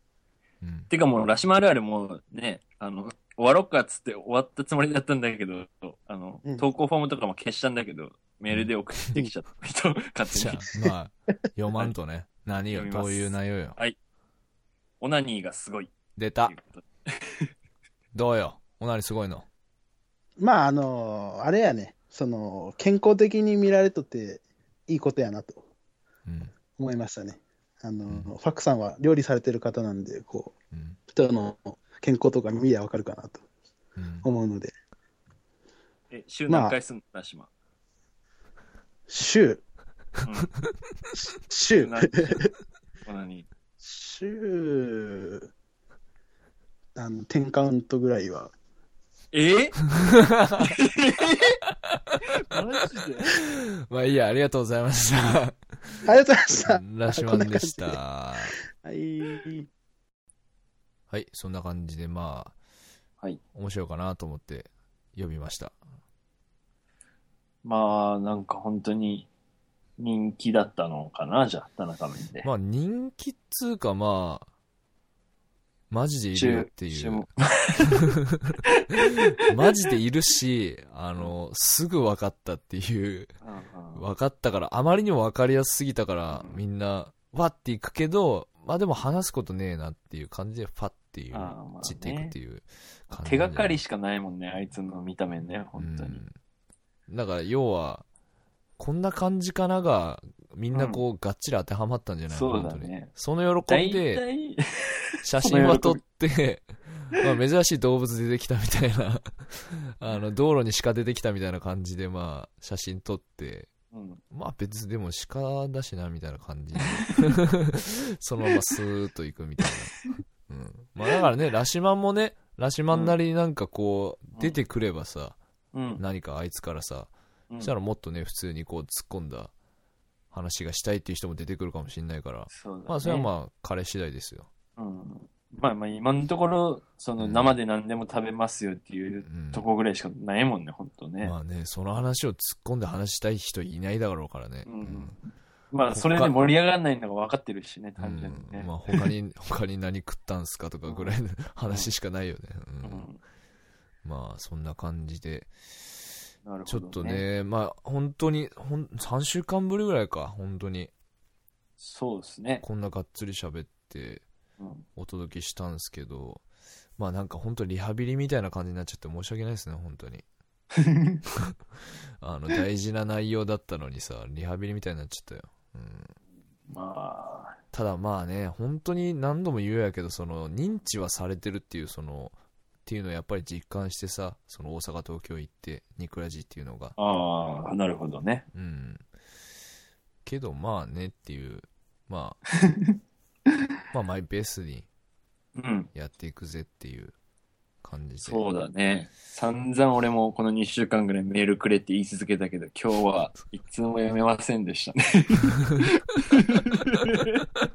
うん。てかもう、ラシマあるあるもうね、あの、終わろっかっつって終わったつもりだったんだけど、あの、うん投稿フォームとかも消したんだけど、メールで送ってきちゃった人、勝じ手ゃあ、に。まあ、読まんとね。何よ、読みまどすういう内容よ。オナニーがすごいって出いたう。こと。どうよ。おなりすごいの。まあ、あの、あれやね、その、健康的に見られとって、いいことやなと。うん。思いましたね。あの、うんファクさんは料理されてる方なんで、こう、うん。人の健康とか見りゃわかるかなとうん、思うので、え、週何回すんの、ラシマ。週、うん週、何オナニー。週、あの、10カウントぐらいは、 ええマジで まあいいや、ありがとうございま した。ありがとうございました。ラシマンでした。はい。はい、そんな感じで、まあ、はい面白いかなと思って呼びました。まあ、なんか本当に人気だったのかな、じゃあ、田中面で。まあ人気っつうか、まあ、マジでいるよってい注う目。 マジでいるし、あの、すぐ分かったっていう。うんうん分かったから、あまりにも分かりやすすぎたから、みんな、わっていくけど、まあでも話すことねえなっていう感じで、ファっていうあーまあね、散っていくっていう感じ手なんじゃない。がかりしかないもんね、あいつの見た目ね、本当に。うん、だから要はこんな感じかながみんなこう、がっちり当てはまったんじゃないそう本だ当にね。その喜大びで体、写真は撮ってまあ珍しい動物出てきたみたいな あの道路に鹿出てきたみたいな感じでまあ写真撮ってうんまあ別にでも鹿 だしなみたいな感じでそのままスーッと行くみたいな、うん、まあだからね、ラシマンもね、ラシマンなりになんかこう、出てくればさ、うん。何かあいつからさ、うんしたらもっとね、普通にこう突っ込んだ話がしたいっていう人も出てくるかもしれないから、そうだねまあそれはまあ彼次第ですよ。うんまあまあ今のところ、その生で何でも食べますよっていううん。とこぐらいしかないもんね、本当ね。まあね、その話を突っ込んで話したい人いないだろうからね。ううんん。まあそれで盛り上がらないのが分かってるしね、う単純にねん。まあ他に、 他に何食ったんすかとかぐらいの話しかないよね。ううんんまあそんな感じで、なるちょほどっと。ね、まあ本当に、ほん3週間ぶりぐらいか、本当に、そうですね。こんながっつり喋ってうんお届けしたんですけど、まあなんか本当リハビリみたいな感じになっちゃって申し訳ないですね、本当 に。あの大事な内容だったのにさ、リハビリみたいになっちゃったよ。うんまあ、ただまあね本当に何度も言うやけどその認知はされてるっていうそのっていうのをやっぱり実感してさその大阪東京行ってニクラジっていうのがああ、なるほどね。うんけどまあねっていうまあ まあマイペースにうん。やっていくぜっていう感じでそうだね。散々俺もこの2週間ぐらいメールくれって言い続けたけど、今日はいつもやめませんでしたね。